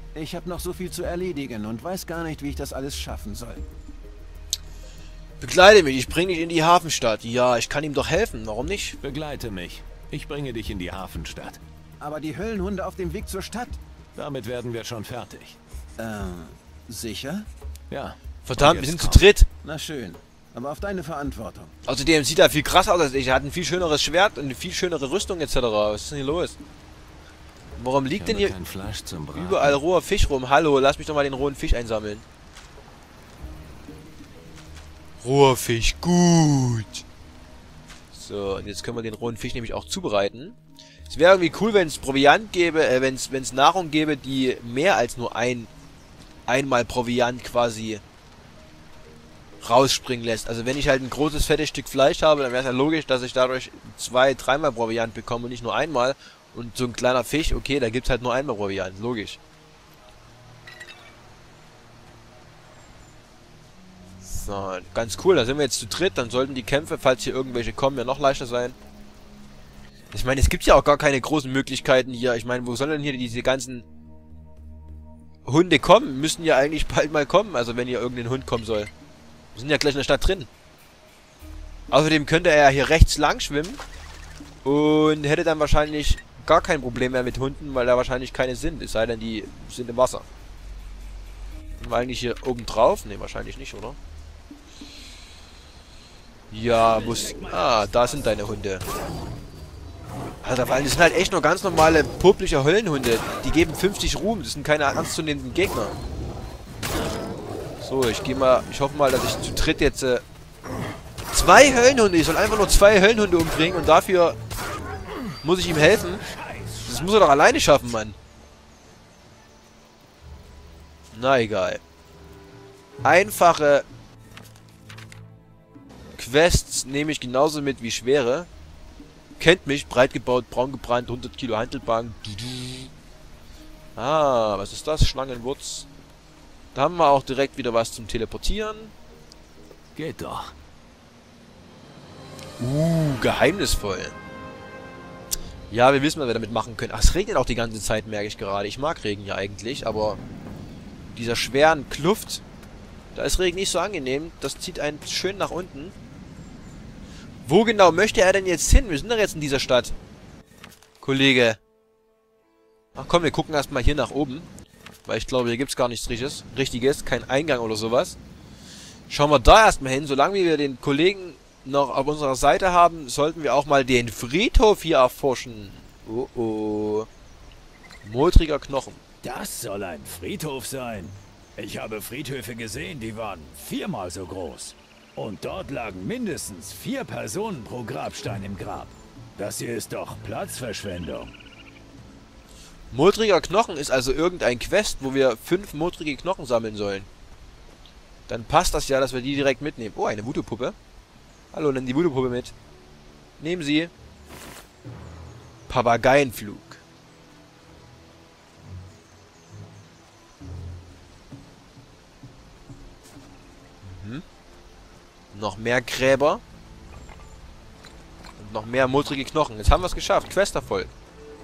Ich habe noch so viel zu erledigen und weiß gar nicht, wie ich das alles schaffen soll. Begleite mich, ich bringe dich in die Hafenstadt. Ja, ich kann ihm doch helfen, warum nicht? Begleite mich. Ich bringe dich in die Hafenstadt. Aber die Höllenhunde auf dem Weg zur Stadt? Damit werden wir schon fertig. Ähm, sicher? Ja. Verdammt, wir sind komm. zu dritt. Na schön. Aber auf deine Verantwortung. Außerdem sieht er viel krasser aus als ich. Er hat ein viel schöneres Schwert und eine viel schönere Rüstung etc. Was ist denn hier los? Warum liegt denn hier überall roher Fisch rum? Hallo, lass mich doch mal den rohen Fisch einsammeln. Roher Fisch, gut. So, und jetzt können wir den rohen Fisch nämlich auch zubereiten. Es wäre irgendwie cool, wenn es Proviant gäbe, äh, wenn es Nahrung gäbe, die mehr als nur ein einmal Proviant quasi rausspringen lässt. Also wenn ich halt ein großes, fettes Stück Fleisch habe, dann wäre es ja logisch, dass ich dadurch zwei, dreimal Proviant bekomme und nicht nur einmal. Und so ein kleiner Fisch, okay, da gibt's halt nur einmal Proviant, logisch. So, ganz cool, da sind wir jetzt zu dritt, dann sollten die Kämpfe, falls hier irgendwelche kommen, ja noch leichter sein. Ich meine, es gibt ja auch gar keine großen Möglichkeiten hier. Ich meine, wo sollen denn hier diese ganzen Hunde kommen? Müssen ja eigentlich bald mal kommen, also wenn hier irgendein Hund kommen soll. Wir sind ja gleich in der Stadt drin. Außerdem könnte er ja hier rechts lang schwimmen und hätte dann wahrscheinlich gar kein Problem mehr mit Hunden, weil da wahrscheinlich keine sind. Es sei denn, die sind im Wasser. Sind wir eigentlich hier oben drauf? Ne, wahrscheinlich nicht, oder? Ja, muss... Ah, da sind deine Hunde. Alter, weil das sind halt echt nur ganz normale publische Höllenhunde. Die geben 50 Ruhm. Das sind keine ernstzunehmenden Gegner. So, ich gehe mal... Ich hoffe mal, dass ich zu dritt jetzt... Äh, zwei Höllenhunde. Ich soll einfach nur zwei Höllenhunde umbringen und dafür muss ich ihm helfen. Das muss er doch alleine schaffen, Mann. Na egal. Einfache Quests nehme ich genauso mit wie schwere. Kennt mich, breit gebaut, braun gebrannt, 100 Kilo Handelbank. Ah, was ist das? Schlangenwurz. Da haben wir auch direkt wieder was zum Teleportieren. Geht doch. Uh, geheimnisvoll. Ja, wir wissen, was wir damit machen können. Ach, es regnet auch die ganze Zeit, merke ich gerade. Ich mag Regen ja eigentlich, aber dieser schweren Kluft, da ist Regen nicht so angenehm. Das zieht einen schön nach unten. Wo genau möchte er denn jetzt hin? Wir sind doch jetzt in dieser Stadt. Kollege. Ach komm, wir gucken erstmal hier nach oben. Weil ich glaube, hier gibt es gar nichts Richtiges. Richtiges, kein Eingang oder sowas. Schauen wir da erstmal hin. Solange wir den Kollegen noch auf unserer Seite haben, sollten wir auch mal den Friedhof hier erforschen. Oh oh. Modriger Knochen. Das soll ein Friedhof sein. Ich habe Friedhöfe gesehen, die waren viermal so groß. Und dort lagen mindestens vier Personen pro Grabstein im Grab. Das hier ist doch Platzverschwendung. Modriger Knochen ist also irgendein Quest, wo wir fünf modrige Knochen sammeln sollen. Dann passt das ja, dass wir die direkt mitnehmen. Oh, eine Voodoo-Puppe. Hallo, nimm die Voodoo-Puppe mit. Nehmen Sie. Papageienflug. Mhm. Noch mehr Gräber. Und noch mehr modrige Knochen. Jetzt haben wir es geschafft. Questerfolg.